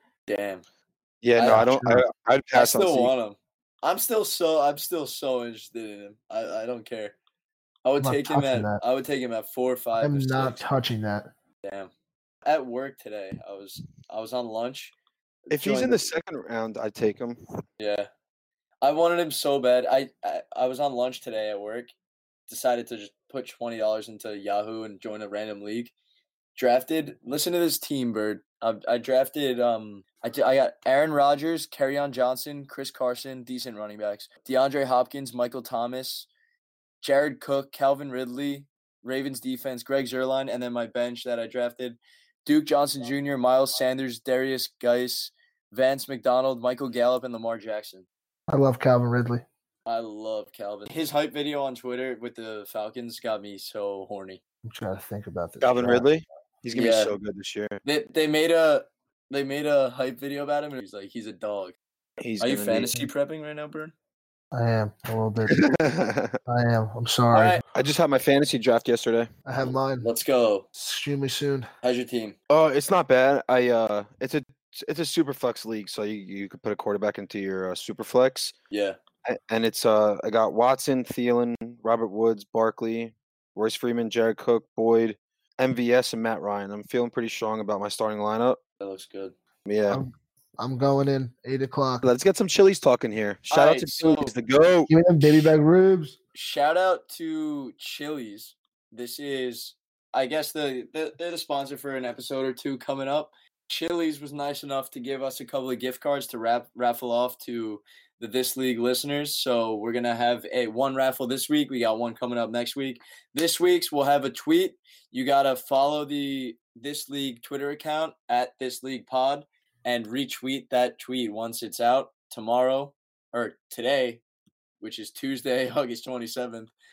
Damn. Yeah, I- no, I don't. I, I'd I pass on. still Zeke. want him. I'm still so I'm still so interested in him. I, I don't care. I would I'm not take him at touching that. I would take him at four or five. I'm or not six. touching that. Damn. At work today, I was I was on lunch. If he's in joined- the second round, I'd take him. Yeah. I wanted him so bad. I, I I was on lunch today at work. Decided to just put twenty dollars into Yahoo and join a random league. Drafted. Listen to this team, Bird. I, I drafted. Um, I, d- I got Aaron Rodgers, on Johnson, Chris Carson, decent running backs. DeAndre Hopkins, Michael Thomas, Jared Cook, Calvin Ridley, Ravens defense, Greg Zerline, and then my bench that I drafted: Duke Johnson Jr., Miles Sanders, Darius Geis, Vance McDonald, Michael Gallup, and Lamar Jackson. I love Calvin Ridley. I love Calvin. His hype video on Twitter with the Falcons got me so horny. I'm trying to think about this. Calvin draft. Ridley, he's gonna Yeah. be so good this year. They they made a they made a hype video about him and he's like he's a dog. He's Are you gonna be- fantasy prepping right now, Burn? I am a little bit. I am. I'm sorry. All right, I just had my fantasy draft yesterday. I have mine let's go. extremely soon. How's your team? Oh, it's not bad. I uh, it's a it's a super flex league, so you you could put a quarterback into your uh, super flex, Yeah. a- and it's uh, I got Watson, Thielen, Robert Woods, Barkley, Royce Freeman, Jared Cook, Boyd, MVS, and Matt Ryan. I'm feeling pretty strong about my starting lineup. That looks good. Yeah, Um, I'm going in eight o'clock. Oh. let's get some Chili's talking here. Shout out Alright, to so- Chili's, the goat. Give me them baby back ribs. Shout out to Chili's. This is I guess the, the they're the sponsor for an episode or two coming up. Chili's was nice enough to give us a couple of gift cards to rap, raffle off to the This League listeners. So we're gonna have a one raffle this week. We got one coming up next week. This week's we'll have a tweet. You gotta follow the This League Twitter account at This League Pod and retweet that tweet once it's out tomorrow or today, which is Tuesday, August twenty seventh.